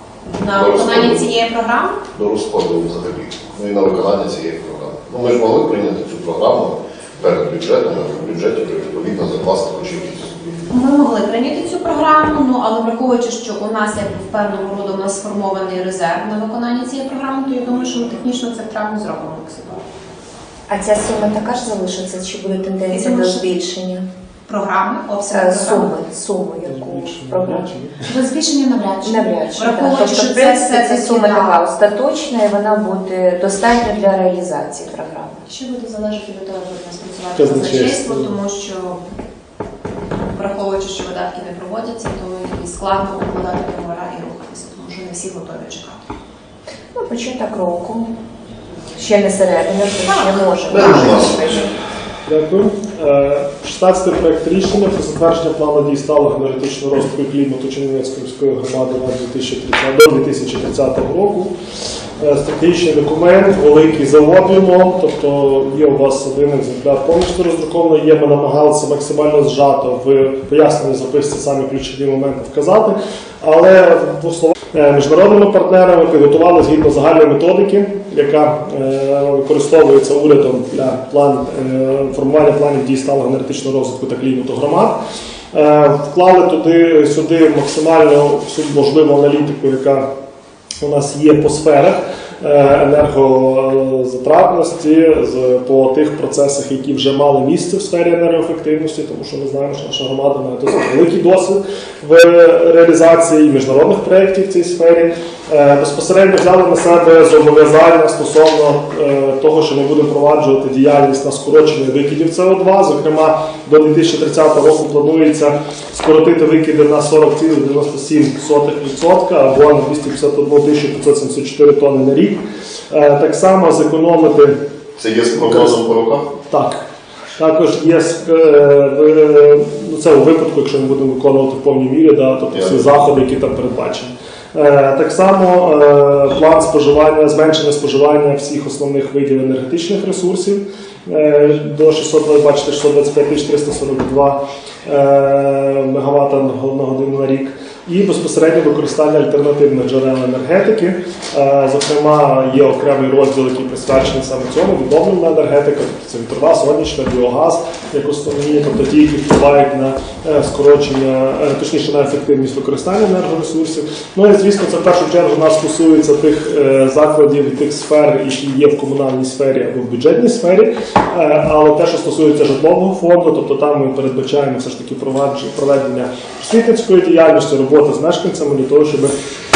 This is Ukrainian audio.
На виконання цієї програми До розподілу взагалі. Ну і на виконання цієї програми. Ну ми ж могли прийняти цю програму перед бюджетом, а в бюджеті відповідно закласти якісь. ми могли прийняти цю програму, ну але враховуючи, що у нас як в певному роду у нас сформований резерв на виконання цієї програми, то я думаю, що ми технічно це в травні зробимо А ця сума така ж залишиться, чи буде тенденція до збільшення? Програми, обсяг Е, програми. Суми, суму, яку в програмі? До збільшення навряд чи. Навряд чи. так. Враховуючи, Тобто, що в це все ця сума така остаточна і вона буде достатня для реалізації програми. Ще буде залежати від того, як буде нас працювати Казначейство. казначейство, тому що враховуючи, що видатки не проводяться, то і складно укладати договори і рухатися, тому що не всі готові чекати. Ну, початок року. Ще не середина, то ще може. Не, бути. Дякую. Е, 16 проект рішення про затвердження плану дій сталого енергетичного розвитку клімату Чернівецької міської громади на 2030 до 2030 року. Е, Стратегічний документ, великий за об'ємом, тобто є у вас один екземпляр повністю роздрукований, є, ми намагалися максимально зжато в поясненні записці самі ключові моменти вказати, але в словах Е, міжнародними партнерами підготували згідно загальної методики, яка е, використовується урядом для план, формування планів дій сталого енергетичного розвитку та клімату громад. Вклали туди сюди максимально всю можливу аналітику, яка у нас є по сферах е, енергозатратності, по тих процесах, які вже мали місце в сфері енергоефективності, тому що ми знаємо, що наша громада має досить великий досвід в реалізації міжнародних проєктів в цій сфері. Е, Безпосередньо взяли на себе зобов'язання стосовно е, того, що ми будемо впроваджувати діяльність на скорочення викидів СО2. Зокрема, до 2030 року планується скоротити викиди на 40,97% або на 251 574 тонни на рік. Е, Так само зекономити Це є з прогнозом по роках? так. Також є ну, це у випадку, якщо ми будемо виконувати в повній мірі, да, тобто всі заходи, які там передбачені. Е, Так само е, план споживання, зменшення споживання всіх основних видів енергетичних ресурсів е, до 600, бачите, 625 342 е, МВт на годину на рік. І безпосередньо використання альтернативних джерел енергетики. Е, Зокрема, є окремий розділ, який присвячений саме цьому, відновлена енергетика, тобто це вітрова, сонячна, біогаз, як основні, тобто ті, які впливають на е, скорочення, е, точніше на ефективність використання енергоресурсів. Ну і звісно, це в першу чергу нас стосується тих закладів і тих сфер, які є в комунальній сфері або в бюджетній сфері. Але те, що стосується житлового фонду, тобто там ми передбачаємо все ж таки проведення просвітницької діяльності, роботи з мешканцями для того, щоб